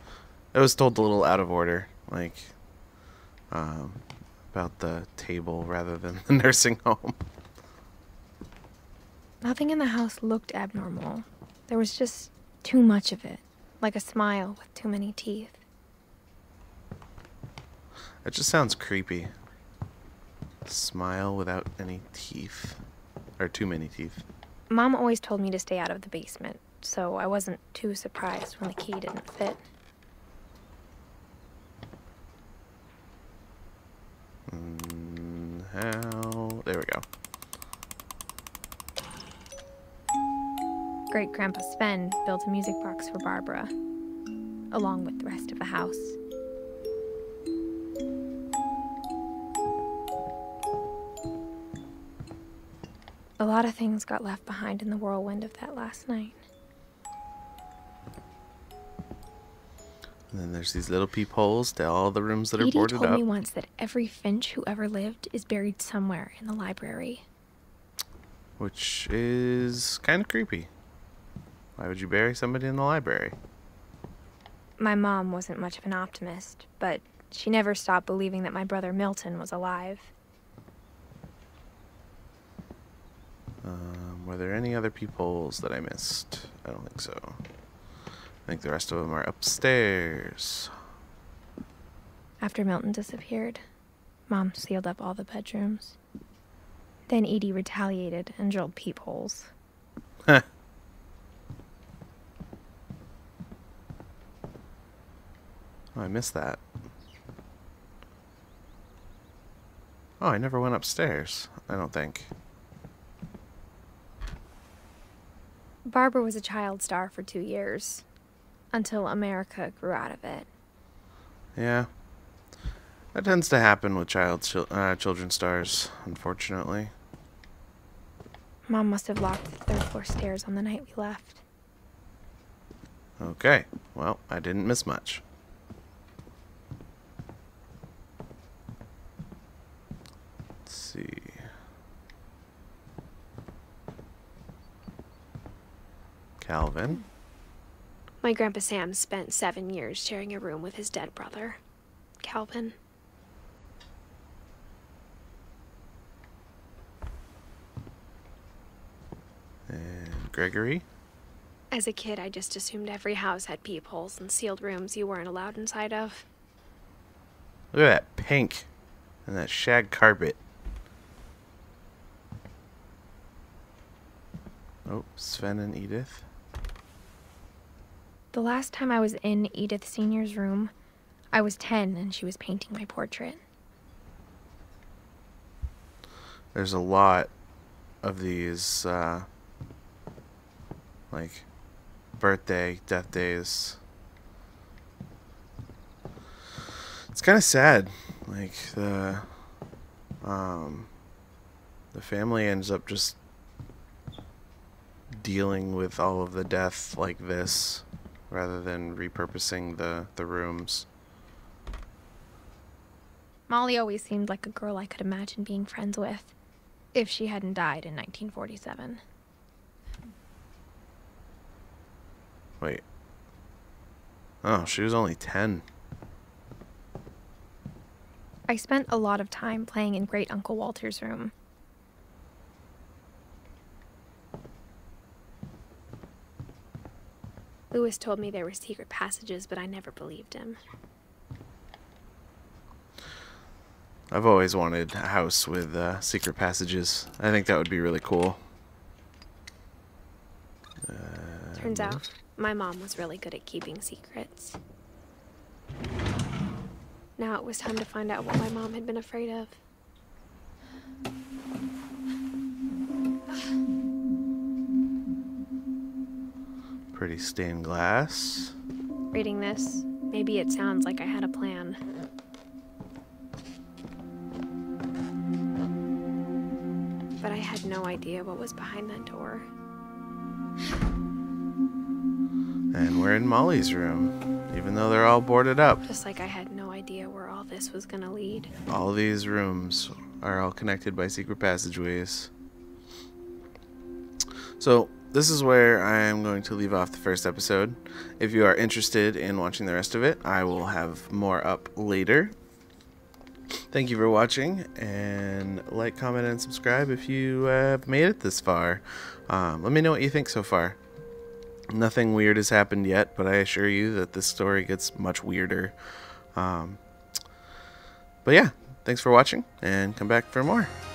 It was told a little out of order, like um, about the table rather than the nursing home. Nothing in the house looked abnormal. There was just too much of it, like a smile with too many teeth. It just sounds creepy. Smile without any teeth. Or too many teeth. Mom always told me to stay out of the basement, so I wasn't too surprised when the key didn't fit. Mm, how? There we go. Great Grandpa Sven built a music box for Barbara, along with the rest of the house. Lot of things got left behind in the whirlwind of that last night. And then there's these little peepholes to all the rooms that are boarded Edie boarded told up. me once that every Finch who ever lived is buried somewhere in the library. Which is kind of creepy. Why would you bury somebody in the library? My mom wasn't much of an optimist, but she never stopped believing that my brother Milton was alive. Um, were there any other peepholes that I missed? I don't think so. I think the rest of them are upstairs. After Milton disappeared, Mom sealed up all the bedrooms. Then Edie retaliated and drilled peepholes. Huh. Oh, I missed that. Oh, I never went upstairs. I don't think. Barbara was a child star for two years, until America grew out of it. Yeah. That tends to happen with child chil- uh, children stars, unfortunately. Mom must have locked the third floor stairs on the night we left. Okay. Well, I didn't miss much. Calvin. My Grandpa Sam spent seven years sharing a room with his dead brother, Calvin. And Gregory. As a kid, I just assumed every house had peepholes and sealed rooms you weren't allowed inside of. Look at that pink and that shag carpet. Oh, Sven and Edith. The last time I was in Edith Sr.'s room, I was 10 and she was painting my portrait. There's a lot of these, uh, like, birthday, death days. It's kind of sad. Like, the, um, the family ends up just dealing with all of the death like this rather than repurposing the, the rooms. Molly always seemed like a girl I could imagine being friends with, if she hadn't died in 1947. Wait. Oh, she was only 10. I spent a lot of time playing in Great Uncle Walter's room. Lewis told me there were secret passages, but I never believed him. I've always wanted a house with uh, secret passages. I think that would be really cool. Uh, Turns out, my mom was really good at keeping secrets. Now it was time to find out what my mom had been afraid of. Pretty stained glass. Reading this, maybe it sounds like I had a plan. But I had no idea what was behind that door. And we're in Molly's room, even though they're all boarded up. Just like I had no idea where all this was gonna lead. All these rooms are all connected by secret passageways. So, this is where I am going to leave off the first episode. If you are interested in watching the rest of it, I will have more up later. Thank you for watching, and like, comment, and subscribe if you have made it this far. Um, let me know what you think so far. Nothing weird has happened yet, but I assure you that this story gets much weirder. Um, but yeah, thanks for watching, and come back for more.